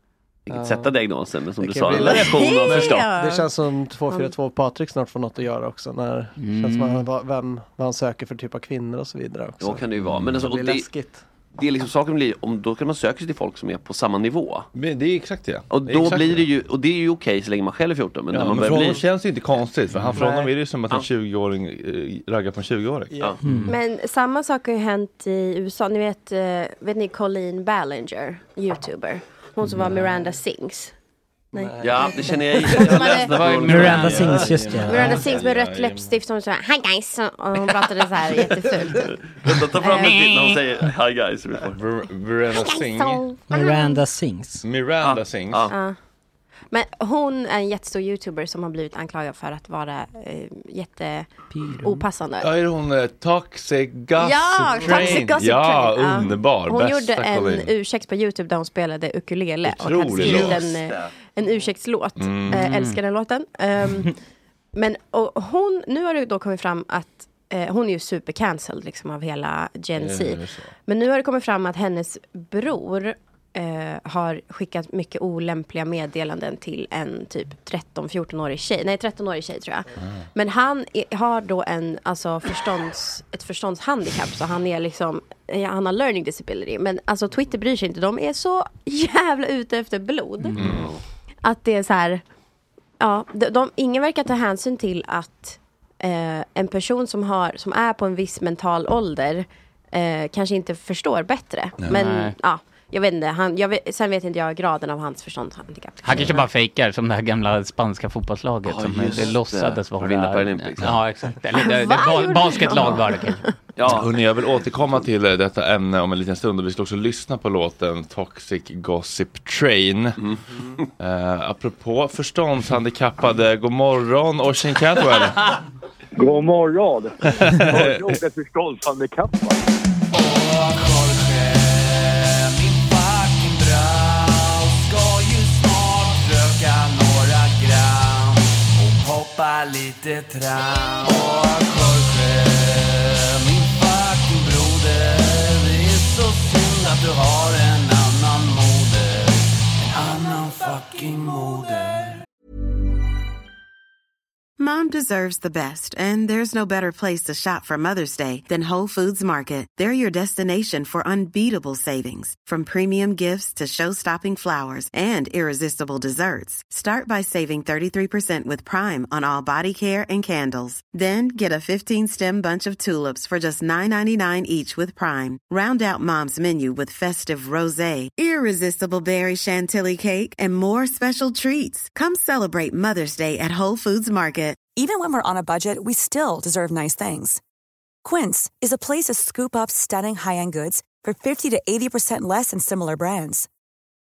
Ja. vilket sätta diagnosen, men som Det du kan sa, bli en lätt. reaktion av förstånd. Det känns som 242 Patrik snart får något att göra också. När, Mm. känns som han, vad, vem, vad han söker för typ av kvinnor och så vidare. Också. Då kan det ju vara. Men alltså, det blir och det- läskigt. det är liksom saken blir, om då kan man söka sig till folk som är på samma nivå. Men det är exakt det. Och då Exakt blir det ju, och det är ju okej så länge man själv är 14 men Ja, när man men börjar för bli... honom känns det inte konstigt för han, för honom Nej. är det ju som att en Ja. 20-åring eh, raggar på en 20-åring. Mm. Men samma sak har ju hänt i USA. Ni vet, eh, vet ni Colleen Ballinger, youtuber? Hon som var Miranda Sings. Nej. Ja, det känner jag igen. Som Jag hade- läste på- Miranda Sings, just det. Miranda Sings med rött läppstift som så här, hi guys, och hon pratade så här jättefult. Vänta, ta fram Eh. det när hon säger şey, hi guys. Miranda Sing. Så- Miranda Sings. Miranda Sings. Ja. Men hon är en jättestor youtuber som har blivit anklagad för att vara eh, jätte opassande. Ja, är hon eh, Toxic Gossip Ja, Train? Toxic Gossip ja, Train. Ja. underbar. Hon Bästa gjorde en Colleen. ursäkt på Youtube där hon spelade ukulele och hade Otrolig skrivit låt. en, eh, en ursäktslåt. Mm. Eh, älskar den låten. Ehm, men och hon, nu har det då kommit fram att eh, hon är ju supercancelled liksom av hela Gen Z. Är det så? Men nu har det kommit fram att hennes bror eh, har skickat mycket olämpliga meddelanden till en typ 13-14-årig tjej. Nej, 13-årig tjej tror jag. Mm. Men han är, har då en, alltså förstånds, ett förståndshandikapp. Så han är liksom, ja, han har learning disability. Men alltså Twitter bryr sig inte. De är så jävla ute efter blod. Mm. Att det är så här, ja, de, de, ingen verkar ta hänsyn till att eh, en person som, har, som är på en viss mental ålder eh, kanske inte förstår bättre. Nej. Men ja, jag vet inte, han, jag vet, sen vet inte jag graden av hans förståndshandikapp. Han kanske bara fejkar som det här gamla spanska fotbollslaget som just det det. låtsades vara... För att vinna på Olympics. Ja, exakt. Eller det, det, ba- basketlag var det kanske. Ja. Hörrni, jag vill återkomma till eh, detta ämne om en liten stund och vi ska också lyssna på låten Toxic Gossip Train. Eh, apropå förståndshandikappade, god morgon Oisin Cantwell. God morgon! Förordet förståndshandikappad. Hoppa lite tram Och Jorge, min fucking broder Det är så synd att du har en annan moder En annan fucking moder Mom deserves the best, and there's no better place to shop for Mother's Day than Whole Foods Market. They're your destination for unbeatable savings, from premium gifts to show-stopping flowers and irresistible desserts. Start by saving 33% with Prime on all body care and candles. Then get a 15-stem bunch of tulips for just $9.99 each with Prime. Round out Mom's menu with festive rosé, irresistible berry chantilly cake, and more special treats. Come celebrate Mother's Day at Whole Foods Market. Even when we're on a budget, we still deserve nice things. Quince is a place to scoop up stunning high-end goods for 50 to 80% less than similar brands.